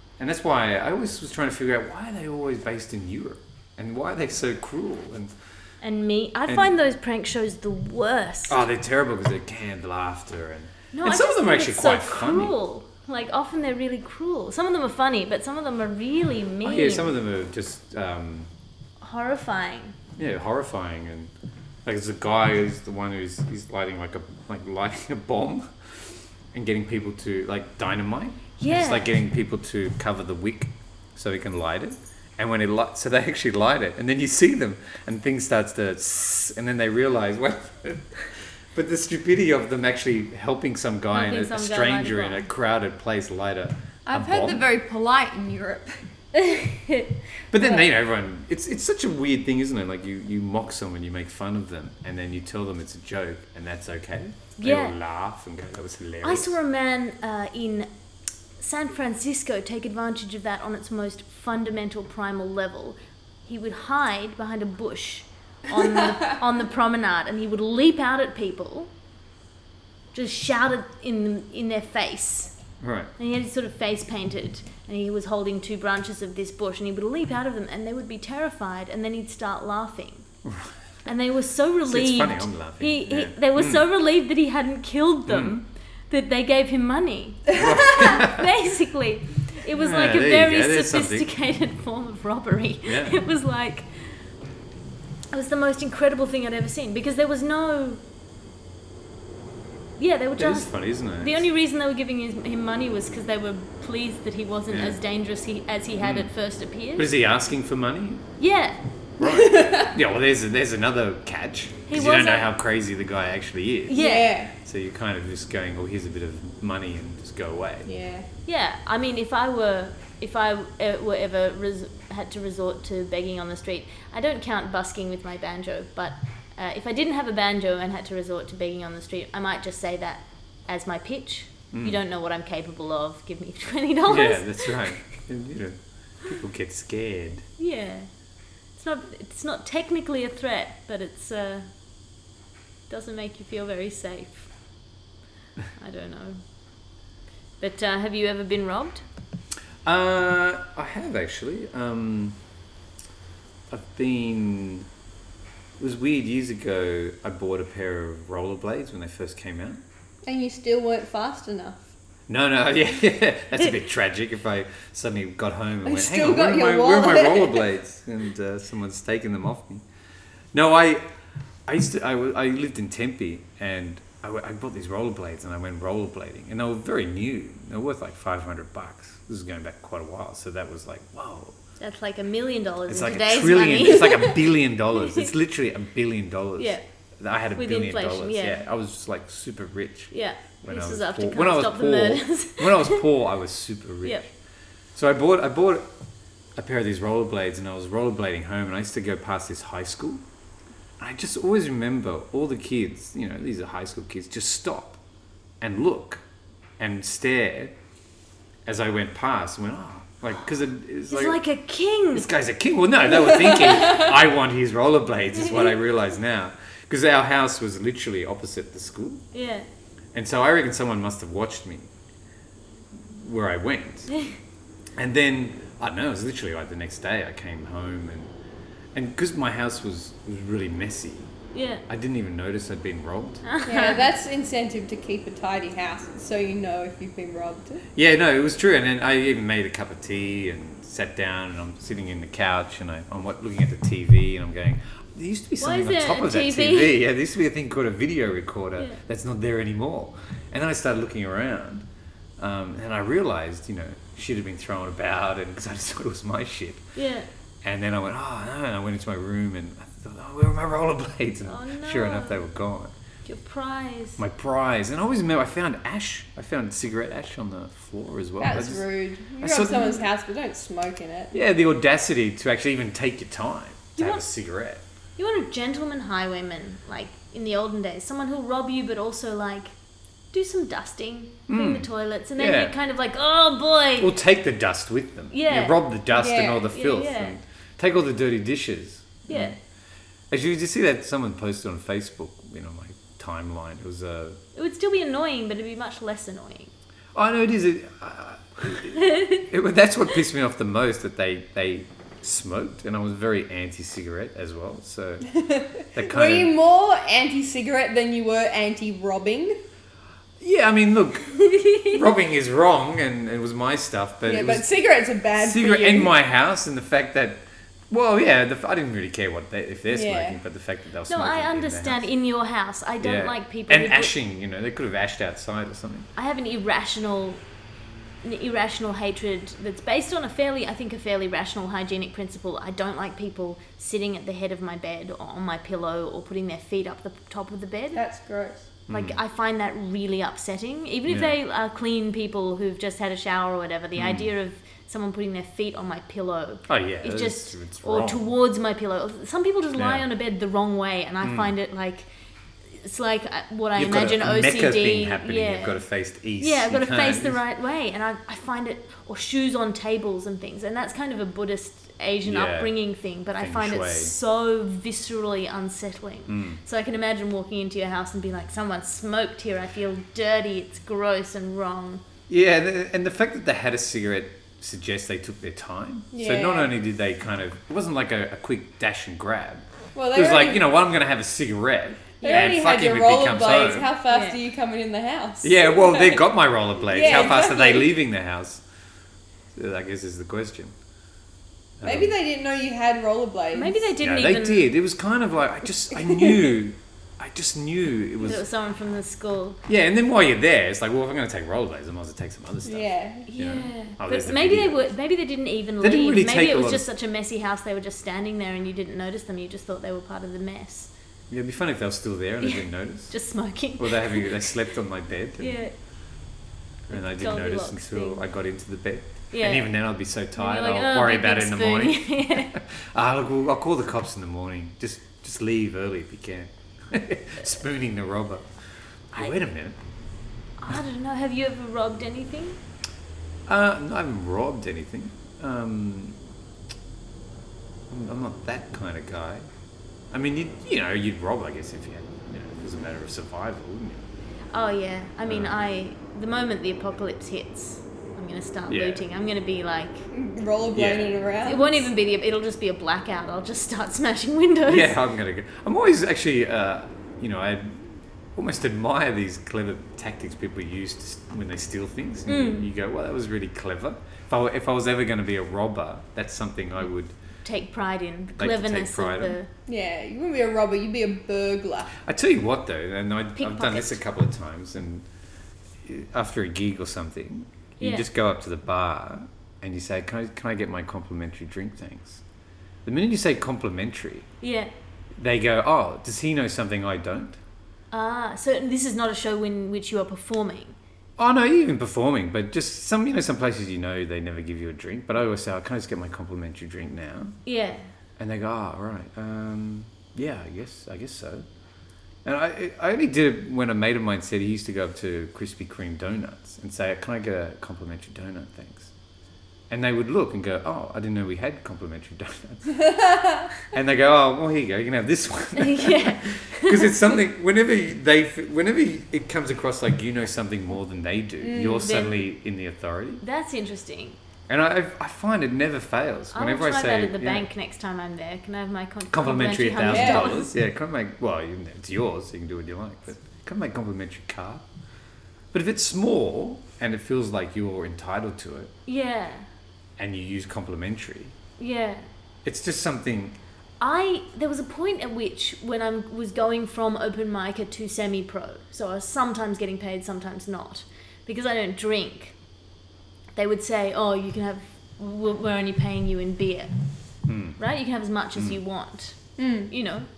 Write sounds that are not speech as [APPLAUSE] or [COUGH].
And that's why I always was trying to figure out why are they always based in Europe, and why are they so cruel and. And me, I And- find those prank shows the worst. Oh, they're terrible because they're canned laughter and, no, and I some of just them are think actually it's quite so funny. cruel. Like often they're really cruel. Some of them are funny, but some of them are really mean, Oh, yeah, some of them are just um, horrifying. [LAUGHS] yeah horrifying and like there's a guy who's the one who's he's lighting like a like lighting a bomb and getting people to like dynamite. Yeah. it's like getting people to cover the wick so he can light it. And when it light, so they actually light it, and then you see them, and things starts to, s- and then they realize [LAUGHS] what. But the stupidity of them actually helping some guy Helping and a, some guy light a stranger in a bomb. crowded place light a, I've a heard bomb. they're very polite in Europe. But then you know everyone. It's it's such a weird thing, isn't it? Like you you mock someone, you make fun of them, and then you tell them it's a joke, and that's okay. They Yeah. all laugh and go, "That was hilarious." I saw a man uh, in San Francisco take advantage of that on its most fundamental primal level. He would hide behind a bush on the, on the promenade and he would leap out at people, just shout it in, in their face. right. And he had his sort of face painted and he was holding two branches of this bush and he would leap out of them and they would be terrified and then he'd start [LAUGHS] laughing. And they were so funny, relieved. I'm laughing, He, he, yeah. Hmm. they were so relieved that he hadn't killed them that they gave him [LAUGHS] money. [LAUGHS] Basically, it was Yeah, like a there you very go, there's something. sophisticated [LAUGHS] form of robbery. Yeah. It was like it was the most incredible thing I'd ever seen because there was no. Yeah, they were It is just funny, isn't it? the only reason they were giving his, him money was because they were pleased that he wasn't Yeah. Mm. as dangerous he, as he had at first appeared. But is he asking for money? yeah, Yeah. Well, there's there's another catch He because you don't know wasn't- how crazy the guy actually is. Yeah. So you're kind of just going, "Well, here's a bit of money," and just go away. [LAUGHS] Yeah. Yeah. yeah. I mean, if I were if I uh, were ever res- had to resort to begging on the street, I don't count busking with my banjo. But uh, if I didn't have a banjo and had to resort to begging on the street, I might just say that as my pitch. You don't know what I'm capable of. Give me [LAUGHS] twenty Mm. Yeah, dollars. that's right. [LAUGHS] And, you know, people get scared. yeah. It's not it's not technically a threat, but it's uh doesn't make you feel very safe. I don't know. But uh, have you ever been robbed? Uh, I have actually. Um, I've been. It was weird years ago. I bought a pair of rollerblades when they first came out. And you still weren't fast enough. [LAUGHS] No, no, [LAUGHS] yeah, that's a bit tragic. If I suddenly got home and I went, "Hang still on, where, got are my, your where are my wallet." [LAUGHS] rollerblades?" and uh, someone's taken them off me. No, I, I used to. I, wa- I lived in Tempe, and I, wa- I bought these rollerblades, and I went rollerblading, and they were very new. They were worth like five hundred bucks. This is going back quite a while, so that was like, whoa. That's like a million dollars It's in like a today's trillion. money. It's like a billion dollars. It's literally a billion dollars. Yeah. I had a With billion inflation, dollars. yeah. Yeah. I was just like super rich. [LAUGHS] yeah. When this I was was after poor. Can't When I was Stop the poor. [LAUGHS] Murders. When I was poor, I was super rich. yeah. So I bought I bought a pair of these rollerblades, and I was rollerblading home, and I used to go past this high school. And I just always remember all the kids, you know, these are high school kids, just stop and look and stare as I went past and went, oh, like, because it, it's He's like, a king. this guy's a king. Well, no, they were thinking, I want his rollerblades, is what I realise now. Because our house was literally opposite the school. Yeah. And so I reckon someone must have watched me where I went. and then, I don't know, it was literally like the next day I came home and. And because my house was, was really messy, Yeah. I didn't even notice I'd been robbed. yeah, yeah, that's incentive to keep a tidy house so you know if you've been robbed. Yeah, no, it was true. And then I even made a cup of tea and sat down, and I'm sitting in the couch, and I, I'm what, looking at the TV, and I'm going. There used to be Why something is on there top a of that TV? [LAUGHS] TV. Yeah, there used to be a thing called a video recorder Yeah. that's not there anymore. And then I started looking around, um, and I realized, you know, shit had been thrown about, and because I [LAUGHS] just thought it was my shit. yeah. And then I went, oh no! And I went into my room, and I thought, oh, where are my [LAUGHS] rollerblades? And Oh, no. sure enough, they were gone. Your prize. My prize, and I always remember I found ash. I found cigarette ash on the floor as well. I That's just- rude. I You're saw- on someone's house, but don't smoke in it. Yeah, the audacity to actually even take your time to You have a want- cigarette. You want a gentleman highwayman, like in the olden days, someone who'll rob you, but also like do some dusting, clean Mm. the toilets, and then Yeah. you're kind of like, oh boy. Or take the dust with them. Yeah. You rob the dust and Yeah, all the yeah, filth. yeah. And take all the dirty dishes. yeah. Actually, did you see that someone posted on Facebook, you know, my timeline? It was uh, a. It would still be annoying, but it'd be much less annoying. I know oh, it is. It, uh, [LAUGHS] it, it- that's what pissed me off the most that they, they smoked, and I was very anti cigarette as well. [LAUGHS] So that Were kind of. you more anti-cigarette than you were anti-robbing? Yeah, I [LAUGHS] mean, look, robbing is wrong, and it was my stuff, but yeah, it but was cigarettes are bad cigarette for you. in my house and the fact that well yeah the, i didn't really care what they, if they're Yeah. smoking but the fact that they were No, smoking I in their understand. house. In your house, I don't Yeah. like people. and who put- ashing you know they could have ashed outside or something I have an irrational, an irrational hatred that's based on a fairly, I think, a fairly rational hygienic principle. I don't like people sitting at the head of my bed or on my pillow or putting their feet up the top of the bed. That's gross. Like I find that really upsetting. Even if Mm. Yeah. Mm. they are clean people who've just had a shower or whatever, the idea of someone putting their feet on my pillow. oh yeah It's just it's or wrong. towards my pillow. Some people just lie Yeah. Mm. on a bed the wrong way, and I find it like it's like uh, what I You've got a- imagine a OCD. Mecca thing happening. Yeah, You've got to face east. yeah, I've You got to face can't- the right way, and I, I find it or shoes on tables and things, and that's kind of a Buddhist Asian Yeah. upbringing thing. But I Feng find shui. Mm. it so viscerally unsettling. So I can imagine walking into your house and being like, "Someone smoked here. I feel dirty. It's gross and wrong." Yeah, and the, and the fact that they had a cigarette suggests they took their time. So not Yeah. only did they kind of it wasn't like a, a quick dash and grab. Well, It was already- like you know what I'm going to have a cigarette. They and already fuck had your if it becomes rollerblades. home. How fast Yeah. are you coming in the [LAUGHS] house? Yeah, well, they've got my rollerblades. Yeah, How fast are they exactly. leaving the house? Uh, I guess is the question. Um, Maybe they didn't know you had rollerblades. Maybe they yeah, didn't they even. did. It was kind of like I just I knew, [LAUGHS] I just knew it that was. It was someone from the school. Yeah, and then while you're there, it's like, well, if I'm going to take rollerblades, I might as well take some other stuff. Yeah. Yeah, Yeah. Oh, but there's the maybe they video. were. Maybe they didn't even They leave. didn't really maybe take a it lot was of- just such a messy house. They were just standing there, and you didn't notice them. You just thought they were part of the mess, Yeah, it'd be funny if they were still there and I [LAUGHS] Yeah. didn't notice. just smoking. Or they having they slept on my bed. And, [LAUGHS] Yeah, and I didn't notice Goldilocks until thing. I got into the bed. yeah. And even then, I'd be so tired. And you're like, I'll "Oh, worry my about big it in the spoon." morning. [LAUGHS] Yeah. Ah, look, we'll, I'll call the cops in the morning. Just just leave early if you can. [LAUGHS] Spooning the robber. Hey, I- wait a minute. [LAUGHS] I don't know. Have you ever robbed anything? Uh, no, I haven't robbed anything. Um, I'm- I'm not that kind of guy. I mean, you'd, you know, you'd rob, I guess, if you had, you know, if it was a matter of survival, wouldn't you? Oh yeah. I mean, Uh. I the moment the apocalypse hits, I'm gonna start Yeah. looting. I'm gonna be like, Rollerblading Yeah. around. it won't even be the. It'll just be a blackout. I'll just start [LAUGHS] smashing windows. Yeah, I'm gonna go. I'm always actually, uh, you know, I almost admire these clever tactics people use to, s- when they steal things. Mm. And You go, well, that was really clever. If I, were- if I was ever going to be a robber, that's something I would. Take pride in the Like to take cleverness pride of in. the. Yeah, you wouldn't be a robber, you'd be a burglar. I tell you what, though, and I, I've done this a Pickpocket. couple of times, and uh, after a gig or something, you Yeah. just go up to the bar and you say, "Can I, can I get my complimentary drink, thanks?" The minute you say complimentary, Yeah. they go, "Oh, does he know something I don't?" Ah, so this is not a show in which you are performing. Oh no, even performing, but just some you know some places you know they never give you a drink, but I always say, oh, "Can I just get my complimentary drink now?" Yeah. And they go, "Ah, right, um, yeah, I guess I guess so." And I, I only did it when a mate of mine said he used to go up to Krispy Kreme donuts and say, "Can I get a complimentary donut, thanks?" And they would look and go, "Oh, I didn't know we had complimentary donuts." and they go, "Oh, well, here you go. You can have this one." [LAUGHS] yeah. because it's something whenever they whenever it comes across like you know something more than they do Mm, you're then- suddenly in the authority That's interesting. And I, I find it never fails. I'll Whenever I try say that at the yeah, bank next time I'm there. Can I have my con- complimentary hundred thousand Yeah. dollars, yeah, can I make? Well, you, it's yours. You can do what you like, but can I make complimentary card? But if it's small and it feels like you're entitled to it, Yeah, and you use complimentary, yeah. it's just something. I there was a point at which when I was going from open micer to semi pro, so I was sometimes getting paid, sometimes not, because I don't drink. They would say, "Oh, you can have. We're we're only paying you in beer, Hmm. right? You can have as much as you want. Mm. You know,